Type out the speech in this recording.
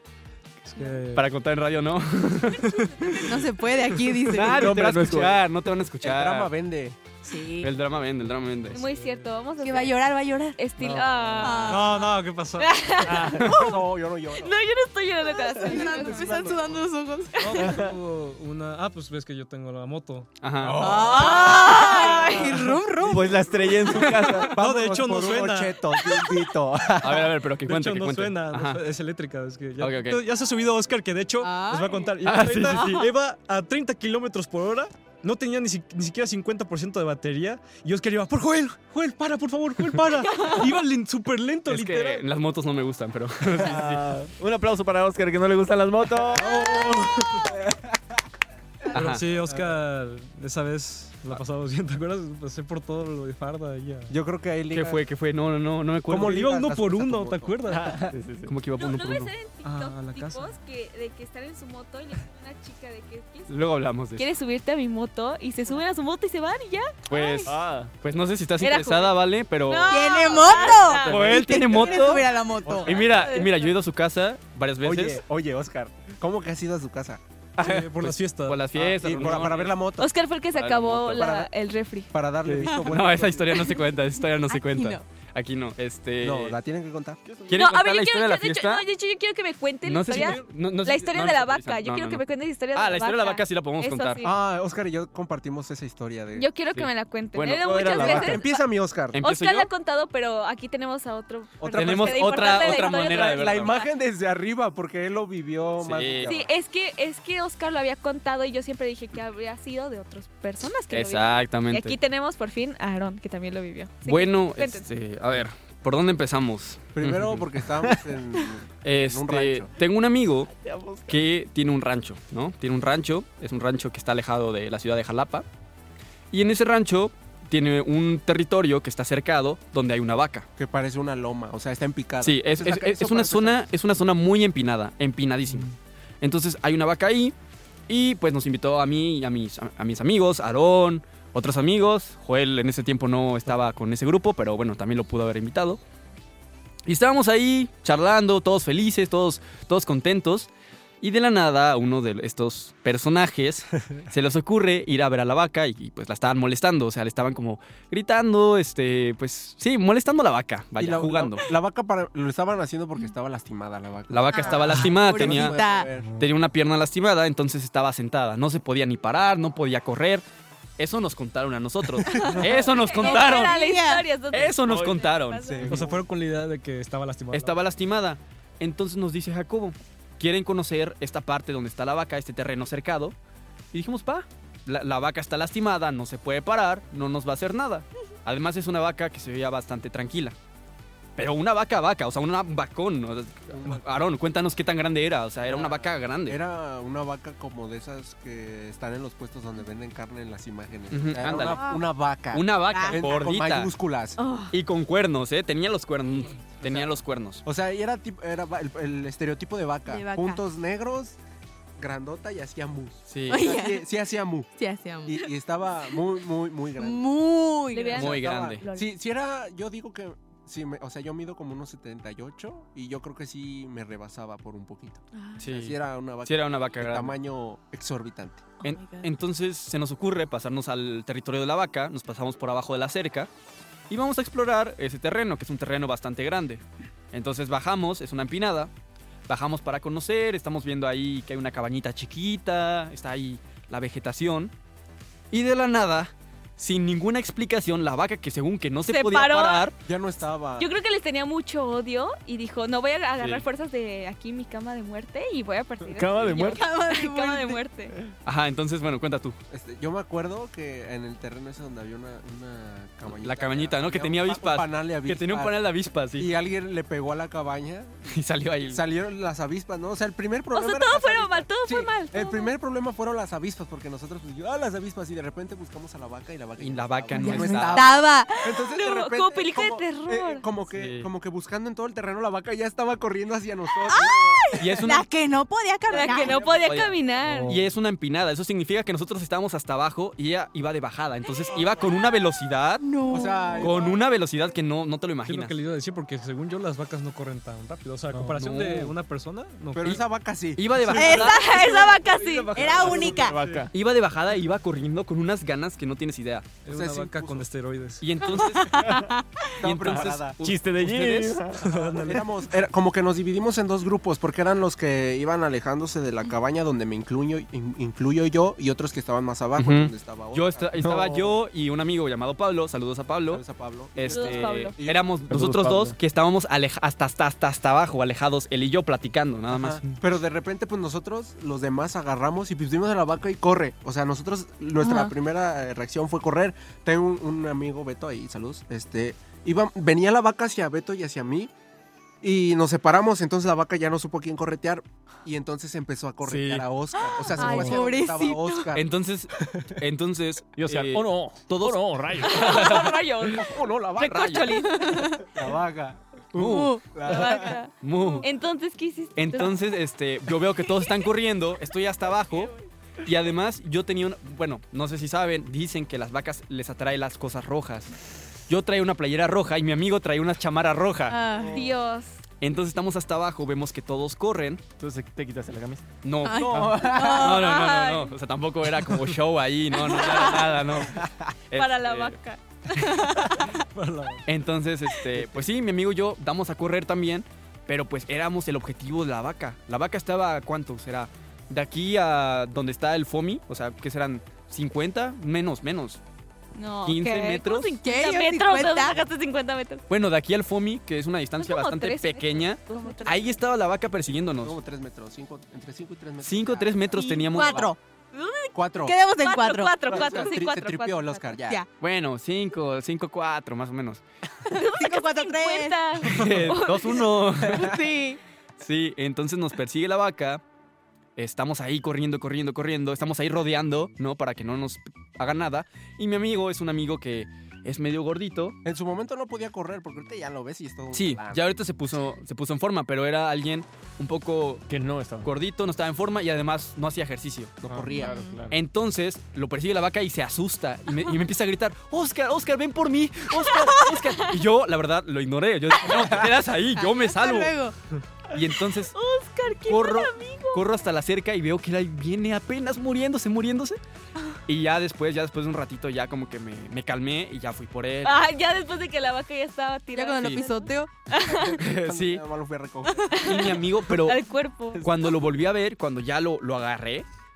es que- Para contar en radio, ¿no? No se puede aquí, dice. Nah, no te van no a es joven. escuchar, no te van a El drama escuchar. vende. Sí. El drama vende, el drama vende. Muy cierto, vamos a Que va a hacer llorar, va a llorar. estilo. No. Ah. No, no, ¿qué pasó? Ah. No, yo no lloro. No, yo no estoy llorando corazón. Me están sudando los ojos. No, pues, hubo una. Ah, pues ves que yo tengo la moto. Ajá. ¡Ay! ¡Rum, rum! Pues la estrellé en su casa. No, de hecho no Por un suena. ocheto, te invito. A ver, a ver, pero que De cuente, hecho, que no cuente. suena, no Ajá. suena, es eléctrica. Es que ya, Ok, ok. ya se ha subido Oscar, que de hecho les va a contar. Iba, Ah, a, 30, sí, iba a 30 kilómetros por hora, no tenía ni, si- ni siquiera 50% de batería. Y Oscar iba, por Joel, Joel, para, por favor, Joel, para. iba len- súper lento, Es que literal. las motos no me gustan, pero Ah, un aplauso para Oscar que no le gustan las motos. Pero Ajá. sí, Oscar, esa vez la pasamos bien, ¿te acuerdas? Pasé por todo lo de farda y ya. Yo creo que ahí ¿qué ligas. fue? ¿Qué fue? No, no, no, no me acuerdo. Como ¿Cómo le iba ligas uno las por cosas a tu uno, ¿te moto? Ah, acuerdas? Sí, sí, sí. ¿Cómo que iba por Lo, uno lo por voy a uno? hacer en TikTok, Ah, a la tipos casa. que, de que están en su moto y le dicen a una chica de que ¿quieres, Luego hablamos de eso. quieres subirte a mi moto y se suben a su moto y se van y ya. Pues, Ah. pues no sé si estás Era interesada, ¿vale? Pero... No, ¡Tiene basta. moto! Joel tiene ¿Quieres moto. subir a la moto? Y mira, y mira, yo he ido a su casa varias veces. Oye, oye, Oscar, ¿cómo que has ido a su casa? Ah, Sí, por las fiestas. Pues, Por las fiestas. Y por- para, reuniones. ver la moto, Oscar fue el que Para se la acabó moto. la- Para- el refri. para darle visto bueno. No, esa historia no se cuenta, esa historia no se Aquí cuenta. no. Aquí no. Este. No, la tienen que contar. ¿Quieren no, a contar ver, la yo quiero, historia de la yo- de hecho, fiesta? no, de hecho, yo quiero que me cuenten No la sé si- historia, no- no sé la si- historia no de nos la vaca. autorizan. Yo No, quiero no, que no. me cuenten la historia de la Ah, vaca. la historia de la vaca sí la podemos Eso contar. sí. Ah, Oscar y yo compartimos esa historia de... Yo quiero que me la cuenten. Bueno, He ido ¿cómo era muchas la veces. vaca? Empieza mi Oscar. Em- ¿Empiezo Oscar la yo? ha contado, pero aquí tenemos a otro. Otra personaje Tenemos de otra- importante de la Ah, otra historia manera de verlo. La imagen desde arriba, porque él lo vivió Sí. más... Sí, es que, es que Oscar lo había contado y yo siempre dije que habría sido de otras personas que lo vivieron. Y Exactamente. aquí tenemos por fin a Aarón, que también lo vivió. Así que Bueno, cuenten. este, a ver, ¿por dónde empezamos? Primero porque estábamos en... en un Este, rancho. tengo un amigo que tiene un rancho, ¿no? Tiene un rancho, es un rancho que está alejado de la ciudad de Jalapa. Y en ese rancho tiene un territorio que está cercado donde hay una vaca. que parece una loma, o sea, está en picada. Sí, es, Eso está- es- es eso una para zona, es una zona muy empinada, empinadísima. Entonces hay una vaca ahí Y pues nos invitó a mí y a mis, a mis amigos, Aarón, otros amigos. Joel en ese tiempo no estaba con ese grupo, pero bueno, también lo pudo haber invitado. Y estábamos ahí charlando, todos felices, todos, todos contentos. Y de la nada, a uno de estos personajes se les ocurre ir a ver a la vaca y, y, pues la estaban molestando. O sea, le estaban como gritando, este, pues sí, molestando a la vaca, vaya, Y la- jugando. La, la vaca para- lo estaban haciendo porque estaba lastimada la vaca. Ah, La vaca estaba lastimada, tenía, pobrecita. tenía una pierna lastimada, entonces estaba sentada. No se podía ni parar, no podía correr. Eso nos contaron a nosotros. Eso nos contaron. Era la historia, entonces- Eso nos contaron. O sea, fueron con la idea de que estaba lastimado. Estaba lastimada. Entonces nos dice Jacobo, ¿quieren conocer esta parte donde está la vaca, este terreno cercado? Y dijimos, pa, la, la vaca está lastimada, no se puede parar, no nos va a hacer nada. Además es una vaca que se veía bastante tranquila. Pero una vaca, vaca, o sea, una vacón. ¿no? Aarón, cuéntanos qué tan grande era. O sea, era una vaca grande. Era una vaca como de esas que están en los puestos donde venden carne en las imágenes. Ujú, Era ándale. una, una vaca. Una vaca, En- con gordita. mayúsculas. Oh, Y con cuernos, ¿eh? Tenía los cuernos. Tenía los cuernos. O sea, y era, tip- era va- el, el estereotipo de vaca. De vaca. Puntos negros, grandota y hacía mu. Sí. O sea, sí, sí hacía mu. Sí, hacíamos. Y, y estaba muy, muy, muy grande. Muy Le grande. hubieran- Muy Estaba- grande. Sí, sí era, yo digo que... sí me- o sea, yo mido como unos 78 y yo creo que sí me rebasaba por un poquito. O sea, sí Sí. era una vaca Sí, era una vaca de grande. tamaño exorbitante. En- Oh my God. entonces se nos ocurre pasarnos al territorio de la vaca, nos pasamos por abajo de la cerca y vamos a explorar ese terreno, que es un terreno bastante grande. Entonces bajamos, es una empinada, bajamos para conocer, estamos viendo ahí que hay una cabañita chiquita, está ahí la vegetación y de la nada, sin ninguna explicación, la vaca que según que no se, Se podía paró. parar, Ya no estaba... Yo creo que les tenía mucho odio y dijo, no voy a agarrar Sí. fuerzas de aquí mi cama de muerte y voy a partir. ¿Cama de muerte? Cama de cama de muerte. muerte. ajá, entonces bueno, cuenta tú, Este, yo me acuerdo que en el terreno ese donde había una, una cabañita. La cabañita, ¿no? Que tenía un pa- avispas. un panal de que tenía un avispas. panel de avispas sí, Y alguien le pegó a la cabaña. y salió ahí. Salieron las avispas, ¿no? O sea, el primer O problema. sea, eran todo las fue avispas. mal, todo fue Sí, mal. El todo primer problema fueron las avispas, porque nosotros, pues, yo, ah, las avispas, y de repente buscamos a la vaca y la vaca. Y ya la no vaca estaba. no Ya estaba. Estaba. Entonces, de No, repente, como película de terror. como, que, Sí. como que buscando en todo el terreno, la vaca ya estaba corriendo hacia nosotros. ¡Ah! Y es una La que no podía mal. cargar. La que no podía Oye, caminar. Oh. Y es una empinada, eso significa que nosotros estábamos hasta abajo y ella iba de bajada, entonces iba con una velocidad, No. O sea, con una velocidad que no, no te lo Sí, lo imaginas. que le iba a decir, porque según yo las vacas no corren tan rápido. O sea, a comparación no. de una persona, no. pero Y- esa vaca sí. Iba de esa, bajada, esa vaca sí. vaca. Era única. Vaca. iba de bajada y iba corriendo con unas ganas que no tienes idea. Era O sea, una sí vaca puso. con esteroides. Y entonces, y Estaba entonces preparada. u- Chiste de ¿ustedes? Jimmy. Éramos- era como que nos dividimos en dos grupos, porque eran los que iban alejándose de la cabaña donde me incluyo, in- incluyo yo y otros que estaban más abajo, Ujú. donde estaba otra. yo esta- estaba No. yo y un amigo llamado Pablo, saludos a Pablo. ¿Sabes a Pablo? Este, Saludos, Pablo. Éramos Saludos, nosotros Pablo. dos que estábamos aleja- hasta, hasta, hasta, hasta abajo, alejados, él y yo platicando, nada más. Ajá. Pero de repente, pues nosotros, los demás, agarramos y pusimos a la vaca y corre. O sea, nosotros, nuestra Ajá. primera eh, reacción fue correr. Tengo un, un amigo, Beto, ahí, saludos. Este, iba, venía la vaca hacia Beto y hacia mí. Y nos separamos, entonces la vaca ya no supo a quién corretear. Y entonces empezó a corretear Sí. a Oscar. O sea, se Ay, fue hacia donde estaba pobrecito. Oscar. Entonces, entonces... Y o sea, eh, oh no, todos- oh no, rayos. Rayos. Oh, no, la vaca. Recorcholis. La vaca. Uh, La vaca. mu. Entonces, ¿qué hiciste? Entonces, este, yo veo que todos están corriendo, estoy hasta abajo. Y además, yo tenía un. Bueno, no sé si saben, dicen que las vacas les atrae las cosas rojas. Yo traía una playera roja y mi amigo traía una chamara roja. Ah. Dios. Entonces estamos hasta abajo, vemos que todos corren. Entonces te quitas la camisa. No, no, no, no, no, no, no. O sea, tampoco era como show ahí, no, no, nada, nada, no. Para la Este, vaca. Entonces, este, pues sí, mi amigo y yo damos a correr también, pero pues éramos el objetivo de la vaca. La vaca estaba a cuánto será? De aquí a donde está el FOMI, o sea, que serán 50, menos, menos. No. 15 ¿qué? metros. ¿Cómo 50 ¿Qué? ¿Yo metros. 50? Bajaste 50 metros. Bueno, de aquí al FOMI, que es una distancia como bastante tres pequeña, Como tres. ahí estaba la vaca persiguiéndonos. Como 3 metros, cinco, entre 5 y 3 metros. 5 o 3 metros teníamos. Cuatro. 4. Quedemos en Cuatro, cuatro. cuatro, cuatro, sí, Te cuatro, tripió cuatro, el Oscar, ya. Ya. Bueno, 5, 5, 4, más o menos. Cinco, cuatro, tres. 50. 2, 1. Sí. Sí, entonces nos persigue la vaca. Estamos ahí corriendo, corriendo, corriendo. Estamos ahí rodeando, ¿no? Para que no nos haga nada. Y mi amigo es un amigo que es medio gordito. En su momento no podía correr, porque ahorita ya lo ves y es todo un Sí, galán. ya ahorita se puso, se puso en forma, pero era alguien un poco que no estaba gordito, no estaba en forma y además no hacía ejercicio. No corría. Claro, claro. Entonces lo persigue la vaca y se asusta y me, y me empieza a gritar, Oscar, Oscar, ven por mí, Oscar, Oscar. Y yo, la verdad, lo ignoré. Yo dije, no, te quedas ahí, yo me Hasta salvo. luego. Y entonces Oscar, ¿quién corro, corro hasta la cerca y veo que él ahí viene apenas muriéndose, muriéndose. Ah. Y ya después, ya después de un ratito, ya como que me, me calmé y ya fui por él. Ah, ya después de que la vaca ya estaba Ya tirada cuando Sí. lo pisoteo. Cuando Sí. nada más lo fui a recoger. Y mi amigo, pero al cuerpo. cuando lo volví a ver, cuando ya lo, lo agarré,